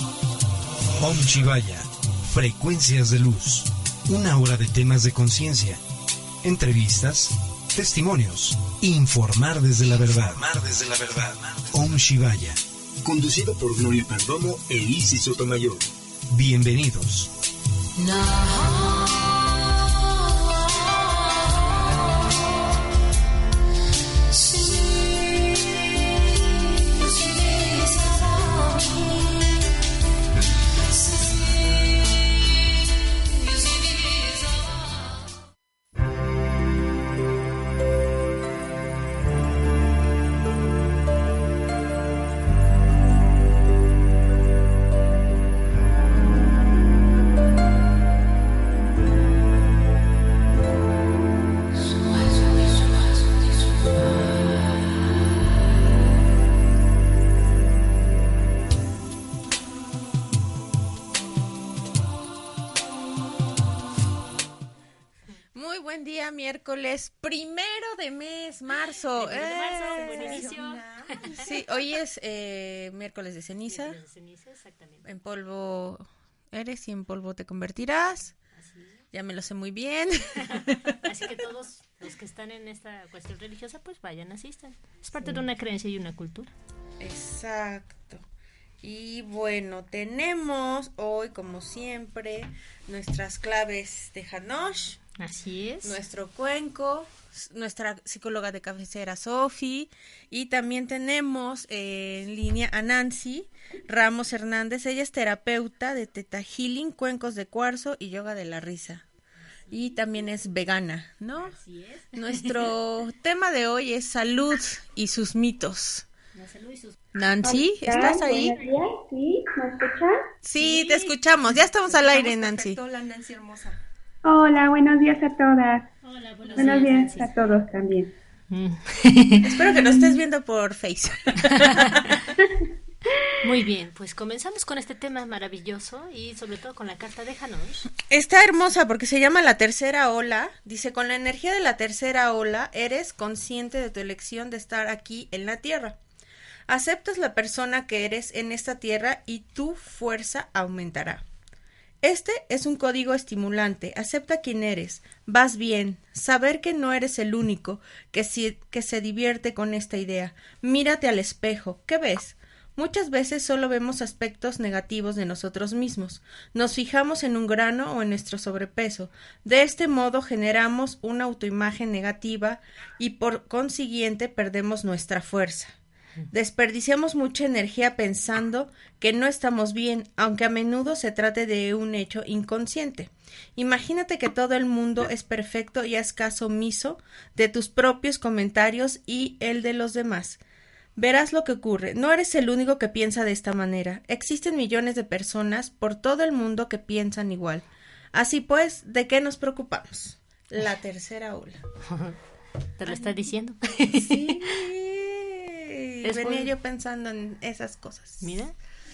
Om Chivaya, Frecuencias de Luz. Una hora de temas de conciencia, entrevistas, testimonios, informar desde la verdad. Informar desde la verdad. Om Shivaya. Conducido por Gloria Perdomo e Isis Sotomayor. Bienvenidos. Miércoles primero de mes, marzo. De marzo, buen inicio. Sí, hoy es eh, miércoles de ceniza. Miércoles de ceniza, exactamente. En polvo eres y en polvo te convertirás. Así. Ya me lo sé muy bien. Así que todos los que están en esta cuestión religiosa, pues vayan, asistan. Es parte de una creencia y una cultura. Exacto. Y bueno, tenemos hoy, como siempre, nuestras claves de Hanosh. Así es. Nuestro cuenco, nuestra psicóloga de cabecera Sofi. Y también tenemos eh, en línea a Nancy Ramos Hernández. Ella es terapeuta de Teta Healing, cuencos de cuarzo y yoga de la risa. Y también es vegana, ¿no? Así es. Nuestro tema de hoy es salud y sus mitos. La salud y sus... Nancy, ¿estás ahí? ¿sí? ¿Me escuchan? Sí, te escuchamos. Ya estamos al aire, Nancy. Hola, Nancy hermosa. Hola, buenos días a todas. Hola, buenos, Buenos días a todos también. Mm. Espero que nos estés viendo por Face. Muy bien, pues comenzamos con este tema maravilloso y sobre todo con la carta de Hanosh. Está hermosa porque se llama la tercera ola. Dice, con la energía de la tercera ola, eres consciente de tu elección de estar aquí en la Tierra. Aceptas la persona que eres en esta Tierra y tu fuerza aumentará. Este es un código estimulante. Acepta quién eres. Vas bien. Saber que no eres el único que, se divierte con esta idea. Mírate al espejo. ¿Qué ves? Muchas veces solo vemos aspectos negativos de nosotros mismos. Nos fijamos en un grano o en nuestro sobrepeso. De este modo generamos una autoimagen negativa y por consiguiente perdemos nuestra fuerza. Desperdiciamos mucha energía pensando que no estamos bien, aunque a menudo se trate de un hecho inconsciente. Imagínate que todo el mundo es perfecto y haz caso omiso de tus propios comentarios y el de los demás. Verás lo que ocurre. No eres el único que piensa de esta manera. Existen millones de personas por todo el mundo que piensan igual. Así pues, ¿de qué nos preocupamos? La tercera ola. Te lo está diciendo. Sí. Es Venía yo pensando en esas cosas. Mira,